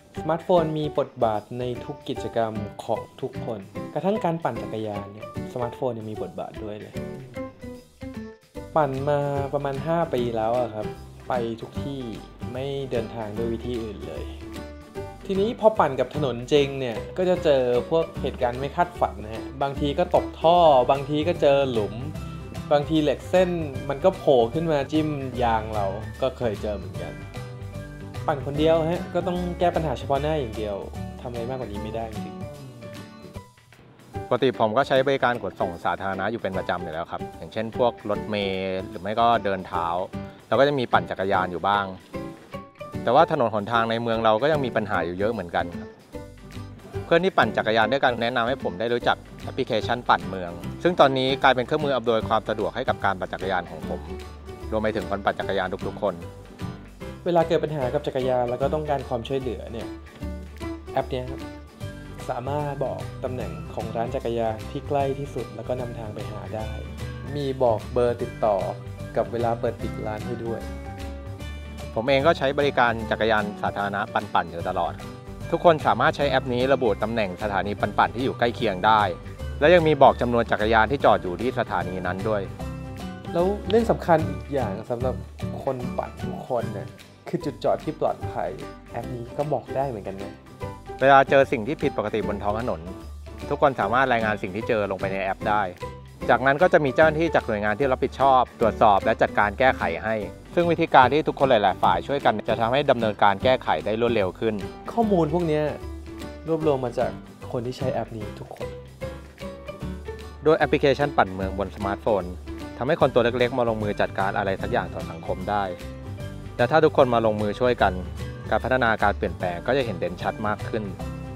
สมาร์ทโฟนมีบทบาทในทุกกิจกรรมของทุกคน กระทั่งการปั่นจักรยานเนี่ยสมาร์ทโฟนยังมีบทบาทด้วยเลย ปั่นมาประมาณ 5 ปีแล้วอะครับ ไปทุกที่ไม่เดินทางด้วยวิธีอื่นเลย ทีนี้พอปั่นกับถนนจริงเนี่ยก็จะเจอพวกเหตุการณ์ไม่คาดฝันนะฮะบางทีก็ตกท่อ บางทีก็เจอหลุม บางทีเหล็กเส้นมันก็โผล่ขึ้นมาจิ้มยางเราก็เคยเจอเหมือนกัน ปั่นคนเดียวฮะก็ต้องแก้ปัญหาเฉพาะหน้าอย่างเดียวทำอะไรมากกว่านี้ไม่ได้จริงปกติผมก็ใช้บริการขนส่งสาธารณะอยู่เป็นประจำอยู่แล้วครับ อย่างเช่นพวกรถเมล์หรือไม่ก็เดินเท้าเราก็จะมีปั่นจักรยานอยู่บ้าง แต่ว่าถนนหนทางในเมืองเราก็ยังมีปัญหาอยู่เยอะเหมือนกันครับ พื่อนที่ปั่นจักรยานด้วยกันแนะนำให้ผมได้รู้จักแอปพลิเคชันปั่นเมือง ซึ่งตอนนี้กลายเป็นเครื่องมืออำนวยความสะดวกให้กับการปั่นจักรยานของผม รวมไปถึงคนปั่นจักรยานทุกๆคน เวลาเกิดปัญหากับจักรยานแล้วก็ต้องการความช่วยเหลือเนี่ยแอปเนี้ยครับสามารถบอกตำแหน่งของร้านจักรยานที่ใกล้ที่สุดแล้วก็นำทางไปหาได้ มีบอกเบอร์ติดต่อกับเวลาเปิดปิดร้านให้ด้วย ผมเองก็ใช้บริการจักรยานสาธารณะปั่นๆอยู่ตลอด ทุกคนสามารถใช้แอปนี้ระบุตำแหน่งสถานีปั่นๆที่อยู่ใกล้เคียงได้ และยังมีบอกจำนวนจักรยานที่จอดอยู่ที่สถานีนั้นด้วย แล้วเรื่องสำคัญอีกอย่างสำหรับคนปั่นทุกคนเนี่ยคือจุดจอดที่ปลอดภัย แอปนี้ก็บอกได้เหมือนกันนะเวลาเจอสิ่งที่ผิดปกติบนท้องถนน ทุกคนสามารถรายงานสิ่งที่เจอลงไปในแอปได้ จากนั้นก็จะมีเจ้าหน้าที่จากหน่วยงานที่รับผิดชอบ ตรวจสอบและจัดการแก้ไขให้ ซึ่งวิธีการที่ทุกคนหลาย ๆ ฝ่ายช่วยกันจะทำให้ดำเนินการแก้ไขได้รวดเร็วขึ้น ข้อมูลพวกเนี้ยรวบรวมมาจากคนที่ใช้แอปนี้ทุกคนด้วยแอปพลิเคชันปั่นเมืองบนสมาร์ทโฟนทำให้คนตัวเล็ก ๆ มาลงมือจัดการอะไรสักอย่างต่อสังคมได้และถ้าทุกคนมาลงมือช่วยกัน การพัฒนาการเปลี่ยนแปลงก็จะเห็นเด่นชัดมากขึ้น